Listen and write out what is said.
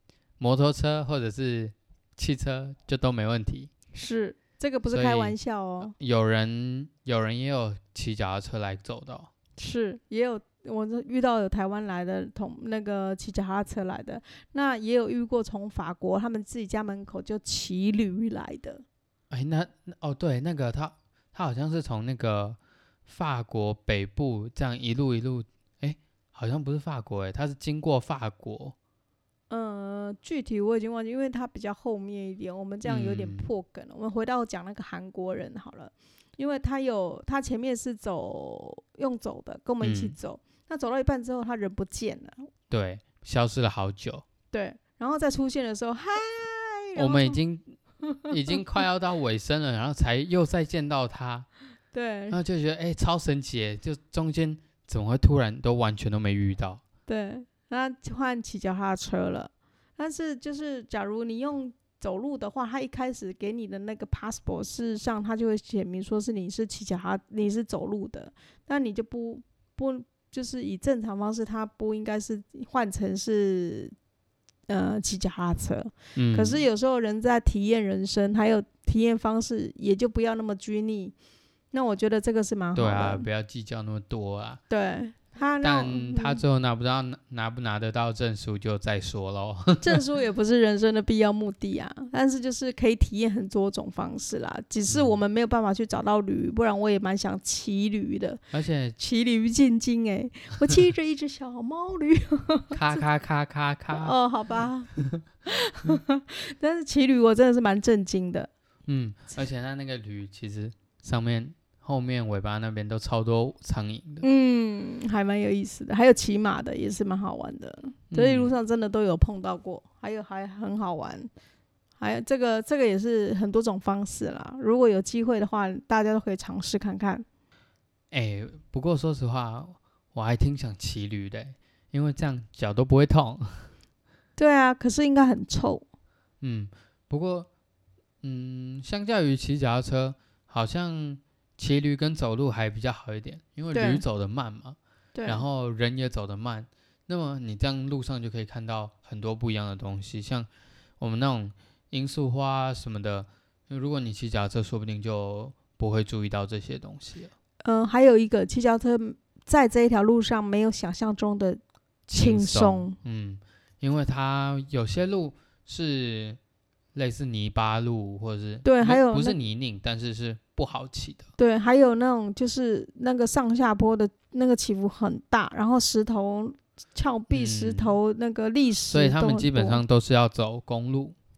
摩托车或者是汽车就都没问题。是这个不是所开以玩笑哦。有人有人也有骑脚踏车来走的哦、是，也有我这遇到有台湾来的同那个骑脚踏车来的，那也有遇过从法国他们自己家门口就骑驴来的。哎，那那哦对，那个他他好像是从那个法国北部这样一路一路，哎，好像不是法国哎，他是经过法国，呃，具体我已经忘记，因为它比较后面一点，我们这样有点嗯破梗了。我们回到讲那个韩国人好了，因为他有他前面是走用走的，跟我们一起嗯走。那走到一半之后，他人不见了，对，消失了好久。对，然后再出现的时候，嗨，哎然我后们已就经 已经快要到尾声了，然后才又再见到他，对然后就觉得哎、超神奇耶，就中间怎么会突然都完全都没遇到？对，那换骑脚踏车了。但是就是，假如你用走路的话，他一开始给你的那个 passport，事实上他就会写明说是你是骑脚踏，你是走路的，那你就不不就是以正常方式，他不应该是换成是呃骑脚踏车。嗯，可是有时候人在体验人生，还有体验方式，也就不要那么拘泥。那我觉得这个是蛮好的。对啊，不要计较那么多啊。对他那种，但他嗯最后拿不到拿不拿得到证书就再说喽。 证书也不是人生的必要目的啊，但是就是可以体验很多种方式啦。只是我们没有办法去找到驴，不然我也蛮想骑驴的， 而且骑驴进京哎、我骑着一只小毛驴。咔咔咔咔咔， 哦，好 嗯吧，但是骑驴我真的是蛮震惊的。嗯，而且他那个驴其实上面后面尾巴那边都超多苍蝇的。嗯，还蛮有意思的，还有骑马的也是蛮好玩的，所以路嗯上真的都有碰到过，还有还很好玩，还有这个这个也是很多种方式啦。如果有机会的话，大家都可以尝试看看。哎、不过说实话，我还挺想骑驴的，因为这样脚都不会痛。对啊，可是应该很臭。嗯，不过，嗯，相较于骑脚踏车，好像骑驴跟走路还比较好一点，因为对驴走得慢嘛，对，然后人也走得慢，那么你这样路上就可以看到很多不一样的东西，像我们那种罂粟花什么的，如果你骑脚踏车，说不定就不会注意到这些东西了。嗯、还有一个骑脚踏车在这一条路上没有想象中的轻松，嗯，因为它有些路是类似泥巴路，或者是对没还有不是那泥泞，但是是不好骑的。对，还有那种就是那个上下坡的那个起伏很大，然后石头峭壁、石嗯头那个砾石都所以很多，他们基本上都是要走公路。